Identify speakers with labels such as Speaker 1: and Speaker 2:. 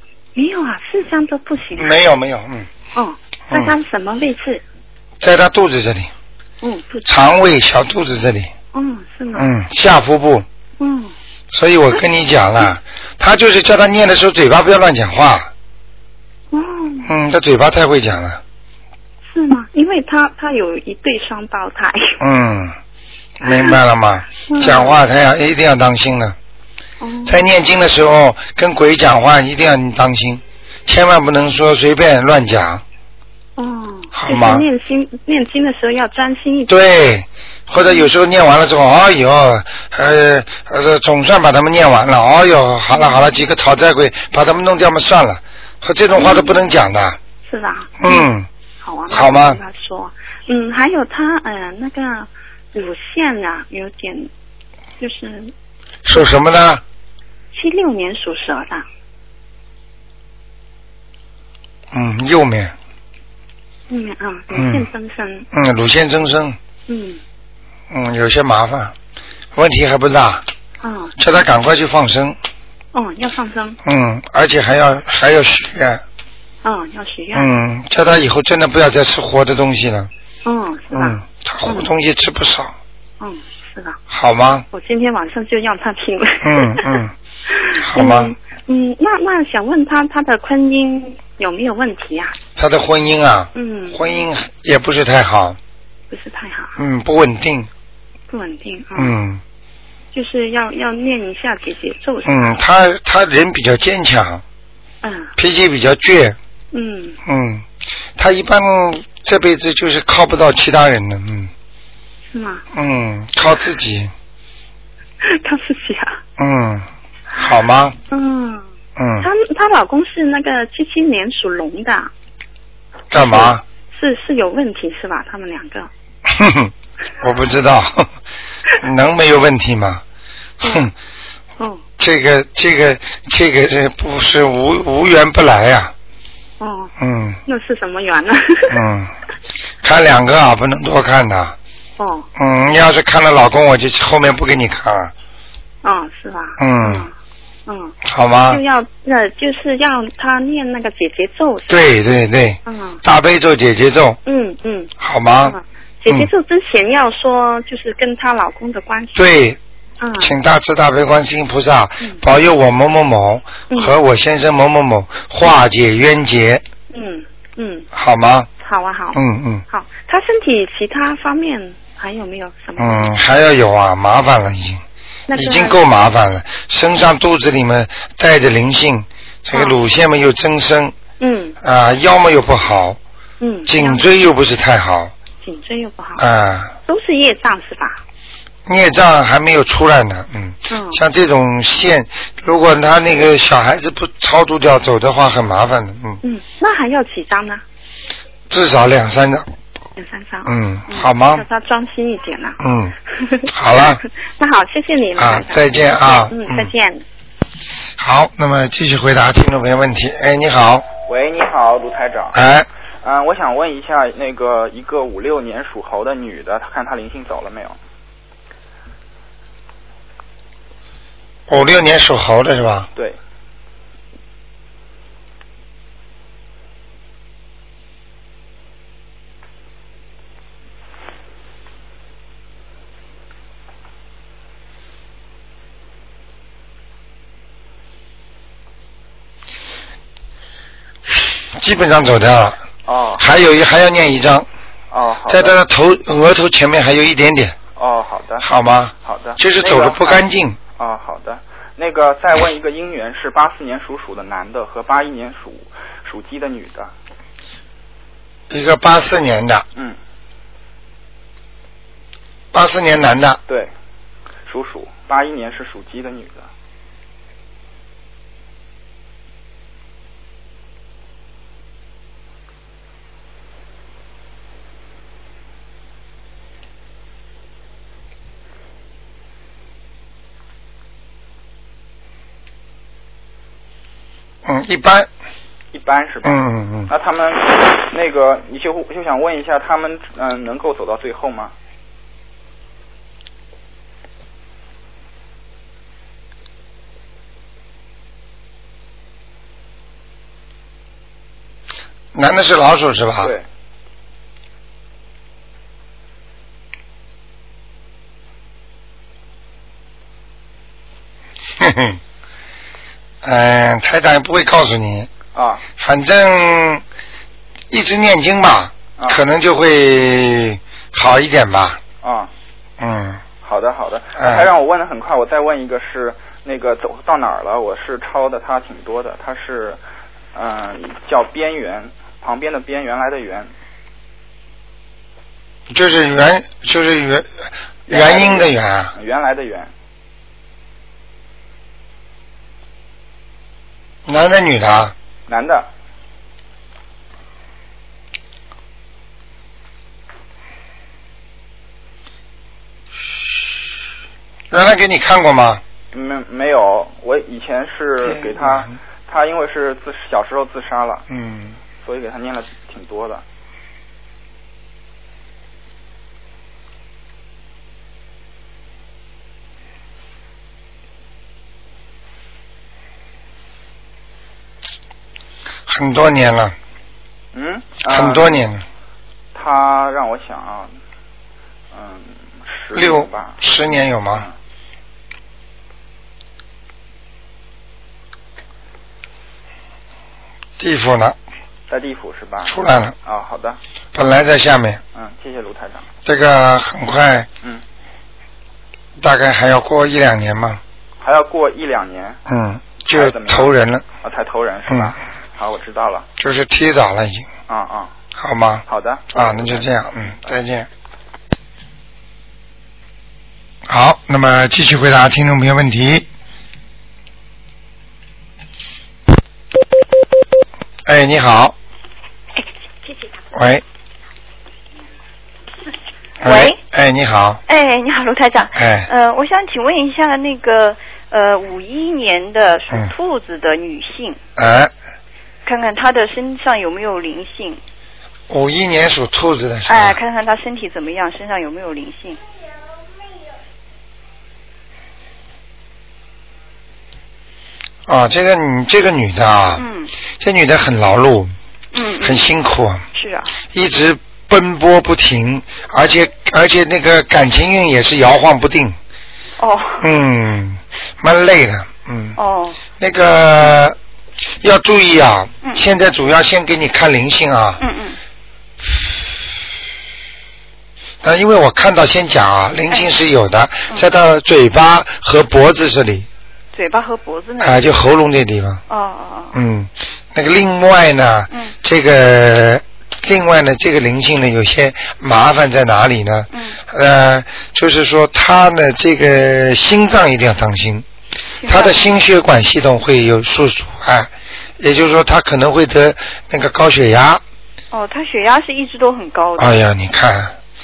Speaker 1: 没有啊，四章都不行、啊。
Speaker 2: 没有没有，嗯，
Speaker 1: 哦，在她什么位置？
Speaker 2: 在她肚子这里，
Speaker 1: 嗯，不知
Speaker 2: 肠胃小肚子这里，
Speaker 1: 嗯，是吗？
Speaker 2: 嗯，下腹部，
Speaker 1: 嗯，
Speaker 2: 所以我跟你讲了，她就是叫她念的时候嘴巴不要乱讲话，
Speaker 1: 哦，
Speaker 2: 嗯，他嘴巴太会讲了。
Speaker 1: 是吗？因为她她有一对双胞胎。
Speaker 2: 嗯，明白了吗？
Speaker 1: 嗯
Speaker 2: 讲话他要一定要当心了，
Speaker 1: 哦，
Speaker 2: 在念经的时候跟鬼讲话一定要你当心，千万不能说随便乱讲。
Speaker 1: 哦，
Speaker 2: 好
Speaker 1: 就
Speaker 2: 吗
Speaker 1: 是念经念经的时候要专心一点。
Speaker 2: 对，或者有时候念完了之后，哎呦，呃，呃，总算把他们念完了，哎呦，好了好了，几个讨债鬼把他们弄掉嘛算了，和这种话都不能讲的。
Speaker 1: 是吧？
Speaker 2: 嗯，
Speaker 1: 好啊，
Speaker 2: 好吗
Speaker 1: 那我跟他说，嗯，还有他呃那个乳腺啊，有点就是
Speaker 2: 属什么呢？
Speaker 1: 七六年属蛇的，
Speaker 2: 嗯，右面，
Speaker 1: 嗯啊，乳
Speaker 2: 嗯
Speaker 1: 腺增生，
Speaker 2: 嗯，乳腺增生，
Speaker 1: 嗯，
Speaker 2: 嗯，有些麻烦，问题还不大，
Speaker 1: 哦
Speaker 2: 叫他赶快去放生。
Speaker 1: 哦，要放生，
Speaker 2: 嗯，而且还要还要许愿，
Speaker 1: 哦，要许愿，
Speaker 2: 嗯，叫他以后真的不要再吃活的东西了，
Speaker 1: 哦，是
Speaker 2: 嗯
Speaker 1: 吧？，
Speaker 2: 他活的东西吃不少，
Speaker 1: 嗯，是吧？
Speaker 2: 好吗？
Speaker 1: 我今天晚上就让他听了。
Speaker 2: 嗯嗯，好吗
Speaker 1: 嗯？嗯，那那想问他他的婚姻有没有问题啊？
Speaker 2: 他的婚姻啊，
Speaker 1: 嗯，
Speaker 2: 婚姻也不是太好，
Speaker 1: 不是太好，
Speaker 2: 嗯，不稳定，
Speaker 1: 不稳定啊。，
Speaker 2: 嗯
Speaker 1: 就是要要念一下姐姐咒是吧。
Speaker 2: 嗯，他他人比较坚强，
Speaker 1: 嗯
Speaker 2: 脾气比较倔，
Speaker 1: 嗯，
Speaker 2: 嗯，他一般这辈子就是靠不到其他人的，嗯
Speaker 1: 是吗？
Speaker 2: 嗯，靠自己，
Speaker 1: 他自己啊。
Speaker 2: 嗯，好吗？
Speaker 1: 嗯，
Speaker 2: 嗯，
Speaker 1: 她她老公是那个七七年属龙的，
Speaker 2: 干嘛？
Speaker 1: 是是有问题是吧？他们两个。
Speaker 2: 哼哼， 我不知 道，能没有问题吗？
Speaker 1: 嗯
Speaker 2: 哼，
Speaker 1: 哦
Speaker 2: 这个这个这个这不是无无缘不来呀、
Speaker 1: 哦，
Speaker 2: 嗯
Speaker 1: 那是什么缘呢？
Speaker 2: 嗯，看两个啊，不能多看的、
Speaker 1: 哦
Speaker 2: 嗯，要是看了老公，我就后面不给你看啊，
Speaker 1: 哦，是吧？
Speaker 2: 嗯
Speaker 1: 嗯，
Speaker 2: 好吗
Speaker 1: 就？要呃，就是要他念那个姐姐咒。是吧。
Speaker 2: 对对对，
Speaker 1: 嗯
Speaker 2: 大悲咒、姐姐咒，
Speaker 1: 嗯嗯。
Speaker 2: 好吗？
Speaker 1: 嗯姐姐咒之前要说，就是跟她老公的关系。。
Speaker 2: 对，
Speaker 1: 嗯
Speaker 2: 请大慈大悲观世音菩萨
Speaker 1: 嗯
Speaker 2: 保佑我某某某
Speaker 1: 嗯
Speaker 2: 和我先生某某某化解冤结，
Speaker 1: 嗯嗯，
Speaker 2: 好吗？
Speaker 1: 好啊好。。
Speaker 2: 嗯嗯
Speaker 1: 好，她身体其他方面还有没有什么？
Speaker 2: 嗯，还要有啊，麻烦了已经，
Speaker 1: 那个
Speaker 2: 已经够麻烦了。身上肚子里面带着灵性，这个
Speaker 1: 哦
Speaker 2: 乳腺嘛又增生
Speaker 1: 嗯
Speaker 2: 啊、腰嘛又不好，
Speaker 1: 嗯，
Speaker 2: 颈椎又不是太好
Speaker 1: 颈椎又不好，
Speaker 2: 啊、
Speaker 1: 都是业障是吧？
Speaker 2: 孽障还没有出来呢。嗯，
Speaker 1: 嗯
Speaker 2: 像这种线，如果他那个小孩子不超度掉走的话，很麻烦的。嗯，
Speaker 1: 嗯，那还要几张呢？
Speaker 2: 至少两三个。
Speaker 1: 两三张。
Speaker 2: 嗯好吗
Speaker 1: 叫他专心一点啦。
Speaker 2: 嗯， 好了。
Speaker 1: 那好，谢谢你了。
Speaker 2: 啊
Speaker 1: 台长
Speaker 2: 再见啊
Speaker 1: 嗯
Speaker 2: 嗯，
Speaker 1: 再见。
Speaker 2: 好，那么继续回答听众朋友问题。哎，你好，
Speaker 3: 喂，你好，卢台长。
Speaker 2: 哎，
Speaker 3: 嗯、我想问一下，那个一个五六年属猴的女的，她看她灵性走了没有？
Speaker 2: 五六年属猴的是吧？
Speaker 3: 对，
Speaker 2: 基本上走掉了，
Speaker 3: 哦，
Speaker 2: 还有一还要念一张，
Speaker 3: 哦，好
Speaker 2: 在他
Speaker 3: 的，
Speaker 2: 的头额头前面还有一点点，
Speaker 3: 哦，好的，
Speaker 2: 好吗？
Speaker 3: 好的，
Speaker 2: 就是走的不干
Speaker 3: 净。
Speaker 2: 净。
Speaker 3: 哦，好的。那个再问一个姻缘是八四年属鼠的男的和八一年属属鸡的女的。
Speaker 2: 一个八四年的，
Speaker 3: 啊嗯，
Speaker 2: 八四年男的，
Speaker 3: 对，属鼠，八一年是属鸡的女的。
Speaker 2: 嗯，一般，
Speaker 3: 一般是吧？
Speaker 2: 嗯嗯嗯，
Speaker 3: 那他们那个，你就就想问一下，他们嗯、能够走到最后吗？
Speaker 2: 男的是老鼠是吧？
Speaker 3: 对，
Speaker 2: 哼哼， 嗯，台长也不会告诉你，
Speaker 3: 啊
Speaker 2: 反正一直念经吧，
Speaker 3: 啊
Speaker 2: 可能就会好一点吧。
Speaker 3: 啊，
Speaker 2: 嗯，
Speaker 3: 好的好的。
Speaker 2: 哎
Speaker 3: 还让我问的很快，我再问一个是那个走到哪儿了？我是抄的他挺多的，他是嗯、叫边缘，旁边的边，原来的原。
Speaker 2: 就是原就是原原因的原啊，
Speaker 3: 原来的原，
Speaker 2: 男的女的啊，
Speaker 3: 男的，
Speaker 2: 原来给你看过吗？
Speaker 3: 没没有，我以前是给他，他因为是自小时候自杀了，
Speaker 2: 嗯，
Speaker 3: 所以给他念了挺多的。
Speaker 2: 很多年了，
Speaker 3: 嗯，啊
Speaker 2: 很多。年了，
Speaker 3: 他让我想啊，嗯，十年
Speaker 2: 六
Speaker 3: 吧，
Speaker 2: 十年有吗？
Speaker 3: 嗯
Speaker 2: 地府呢，
Speaker 3: 在地府是吧？
Speaker 2: 出来了，
Speaker 3: 啊，好的，
Speaker 2: 本来在下面，
Speaker 3: 嗯，谢谢卢台长，
Speaker 2: 这个很快，
Speaker 3: 嗯，
Speaker 2: 大概还要过一两年嘛，
Speaker 3: 还要过一两年
Speaker 2: 嗯，就投人了，
Speaker 3: 啊才投人是
Speaker 2: 嗯
Speaker 3: 吧？，好，我知道了，
Speaker 2: 就是踢倒了已经，
Speaker 3: 啊啊，
Speaker 2: 好吗？
Speaker 3: 好的，
Speaker 2: 啊，那就这样，嗯，再见。好，那么继续回答听众朋友问题。哎，你好，
Speaker 4: 哎谢谢大哥。
Speaker 2: 喂，
Speaker 4: 喂，
Speaker 2: 哎，你好，
Speaker 4: 哎，你好，卢台长。
Speaker 2: 哎
Speaker 4: 呃，我想请问一下那个呃五一年的属
Speaker 2: 嗯
Speaker 4: 兔子的女性，
Speaker 2: 哎，
Speaker 4: 看看她的身上有没有灵性，
Speaker 2: 五一年属兔子的是吧？啊
Speaker 4: 哎，看看她身体怎么样，身上有没有灵性。
Speaker 2: 哦，这个你这个女的啊，
Speaker 4: 嗯
Speaker 2: 这女的很劳碌，
Speaker 4: 嗯，
Speaker 2: 很
Speaker 4: 嗯
Speaker 2: 辛苦，
Speaker 4: 是啊，
Speaker 2: 一直奔波不停，而且而且那个感情运也是摇晃不定，
Speaker 4: 哦
Speaker 2: 嗯，蛮累的，嗯，
Speaker 4: 哦，
Speaker 2: 那个要注意啊，
Speaker 4: 嗯
Speaker 2: 现在主要先给你看灵性啊，
Speaker 4: 嗯嗯，
Speaker 2: 那因为我看到先讲啊，灵性是有的，
Speaker 4: 嗯
Speaker 2: 在到嘴巴和脖子这里
Speaker 4: 嘴巴和脖子呢？
Speaker 2: 啊、就喉咙这地方，
Speaker 4: 哦哦哦，
Speaker 2: 嗯，那个另外呢，
Speaker 4: 嗯
Speaker 2: 这个另外呢，这个灵性呢，有些麻烦在哪里呢？
Speaker 4: 嗯
Speaker 2: 呃，就是说他呢，这个心脏一定要当心，他的心血管系统会有受阻碍，也就是说他可能会得那个高血压。
Speaker 4: 哦，她血压是一直都很高的。
Speaker 2: 哎呀，你看，